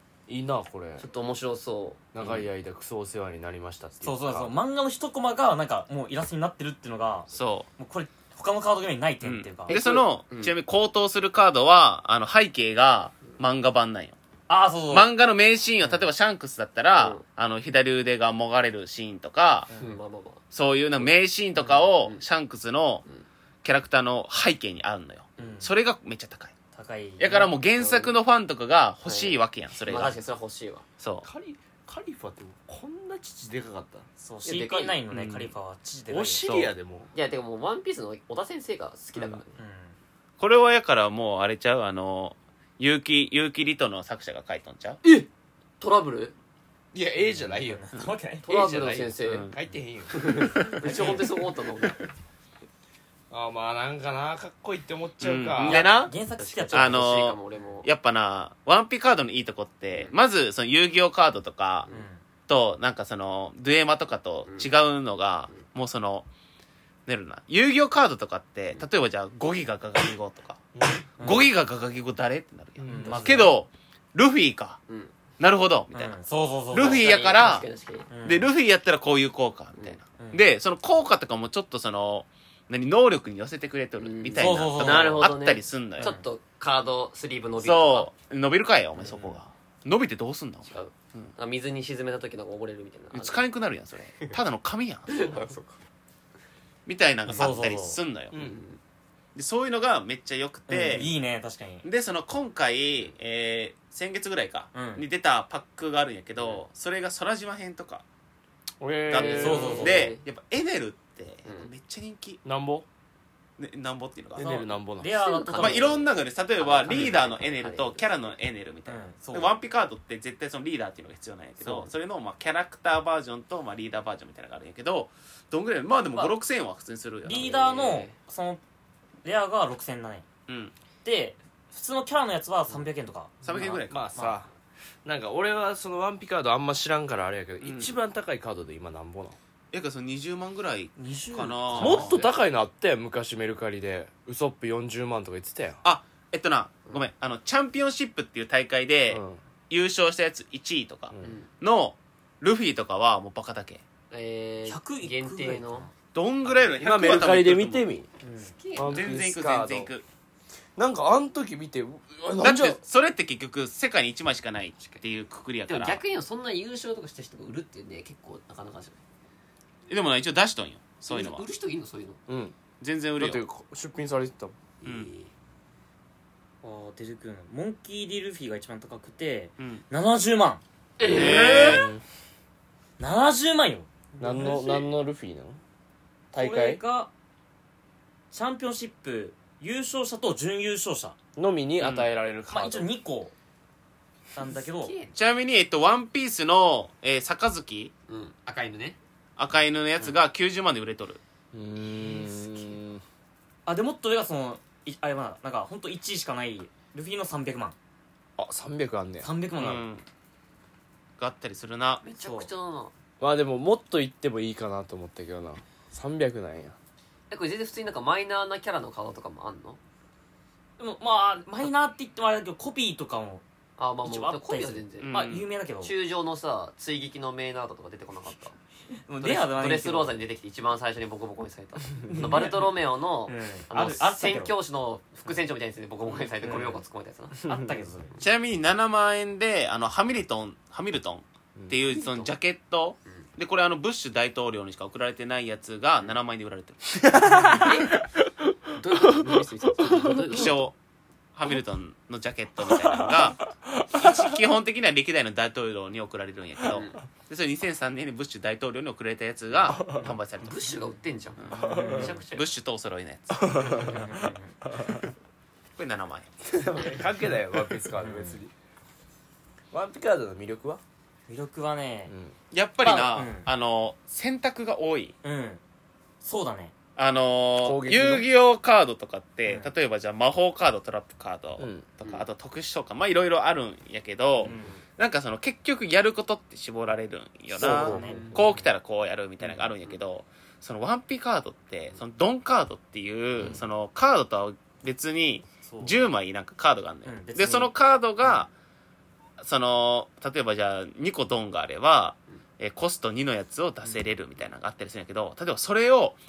いいなこれっと面白そう長い間クソお世話になりましたっていそううそうそかう漫画の一コマがなんかもうイラストになってるっていうのがうそうもうこれ他のカードゲームにない点っていうか、でその、うんちなみに高騰するカードはあの背景が漫画版なんよああそうそう漫画の名シーンを例えばシャンクスだったら、うんあの左腕がもがれるシーンとか、まあまあまあそういうな名シーンとかを、うんシャンクスの、んキャラクターの背景にあるのようんそれがめっちゃ高い高いだからもう原作のファンとかが欲しいわけやんそれまあが確かにそれは欲しいわそうカリカリファってこんな父でかかっそういやでかい CP9 のね、うんカリファは父たでかいお尻やでもいやてかもう「ワンピースの小田先生が好きだからね、うこれはやからもうあれちゃうあの結城結城リトの作者が書いとんちゃうトラブルいやええじゃないよんなわけないトラブルの先生、ええじゃない書いてへんようち本当にそう思ったの あーまあなんかなかっこいいって思っちゃうか、うんでな原作好きだっちゃあうの欲しいかも俺もやっぱなワンピカードのいいとこってうんまずその遊戯王カードとかうとなんかそのドゥエマとかと違うのがもうそのねるな遊戯王カードとかって例えばじゃあ5ギガガガギゴとかん5ギガガガギゴ誰ってなるやんうんまずけどルフィかうんなるほどみたいなうんそうそうそうルフィやから確に確かに確かで、ルフィやったらこういう効果、みたいなう。んで、その効果とかもちょっとその、何、能力に寄せてくれとる、うんみたいなそうそうとそうかなるほあどねったりすんのによちょ。っとカードスリーブ伸びるとそう。伸びるかいお前そこが。伸びてどうすんのか違う、あ水に沈めた時の溺れるみたいな使えなくなるやん、それ。ただの紙やん。あそうかみたいなのがあったりすんのよう。んでそういうのがめっちゃ良くでて、いいね確かにで、その今回、えー先月ぐらいかう、んに出たパックがあるんやけど、それが空島編とかえだったんですそうそうそよ。うで、やっぱエネルってうんめっちゃ人気。なんぼねなんぼっていうのがエ。ネルなんぼなレアなとあかのまあ、いろんなので例えばあのリーダーのエネルとキャラのエネルみたいな、うんそうでワンピカードって絶対そのリーダーっていうのが必要なんやけどそそれのまあキャラクターバージョンとまあリーダーバージョンみたいなのがあるんやけどどんぐらいまあでもまあ5 6千円は普通にするよなリーダーのそのレアが6007円うんで普通のキャラのやつは300円とか300円ぐらいか、まあさなんか俺はそのワンピカードあんま知らんからあれやけど、ん一番高いカードで今なんぼなえかその20万ぐらい20かなのあもっと高いのあったよ昔メルカリでウソップ40万とか言ってたやんあえっとなごめんあのチャンピオンシップっていう大会でうん優勝したやつ1位とかうんのルフィとかはもうバカだけえー、 100い限くぐらい定かなのどんぐらいの100今メルカリで見てみみ全然いく全然いくなんかあん時見てううわだなんっじゃてそれって結局世界に1枚しかないっていうくくりやでかもら逆にそんな優勝とかした人が売るっていうね結構なかなかじゃないでもな一応出しとんよそういうのは売る人いるのそういうの、うん全然売だれってよ出品されてたもんうんあー出てくるのモンキー・ディ・ルフィが一番高くてうん70万ええ70万よ何の何のルフィなの大これ会がチャンピオンシップ優勝者と準優勝者のみに与えられるカまあー一ド、応2個なんだけどすげえちなみにえっと「ワンピースの、えー、杯うん赤犬ね赤犬のやつが90万で売れとる、うーんあでもっと上がそのいあれまあなんか本当1位しかないルフィの300万あ300あんねん300う万んがある、があったりするなめちゃくちゃだなまあでももっといってもいいかなと思ったけどな300なんやえこれ全然普通になんかマイナーなキャラの顔とかもあんのでもまあマイナーって言ってもあれだけどコピーとかも、あまあ一も応あうでっもコたピりーはする全然、うんまあ有名だけど、中将のさ追撃のメイナードとか出てこなかったもうドレレアスではないドんだレけスどローザに出てきて一番最初にボコボコにされたあのバルトロメオの,、うんああのるあったけ宣ど教師の副船長みたいなやつでボコボコにされてこれを突っ込めたやつな、あったけどそれちなみに7万円であのハミルトンハミルトンっていうそのジャケット、でこれあのブッシュ大統領にしか送られてないやつが7万円で売られてるどういうこと見せて見せてどういうこ気と象ハミルトンのジャケットみたいなのが一基本的には歴代の大統領に送られるんやけどでそれ2003年にブッシュ大統領に送られたやつが販売されたブッシュが売ってんじゃんめちゃくちゃブッシュとお揃いのやつこれ7万円関係ないよワンピースカード別にワンピカードの魅力は魅力はねやっぱりな、まああうんの選択が多いうん、そうだねあの攻撃の遊戯王カードとかって、うん例えばじゃあ魔法カードトラップカードうんとか、うんあと特殊召喚まあいろいろあるんやけど、うんなんかその結局やることって絞られるんよそうなだねこう来たらこうやるみたいなのがあるんやけど、そのワンピカードって、そのドンカードっていう、そのカードとは別にそう10枚なんかカードがあるのようん。別にで、そのカードが、その、例えばじゃあ2個ドンがあれば、えーコスト2のやつを出せれるみたいなのがあったりするんやけど、例えばそれを、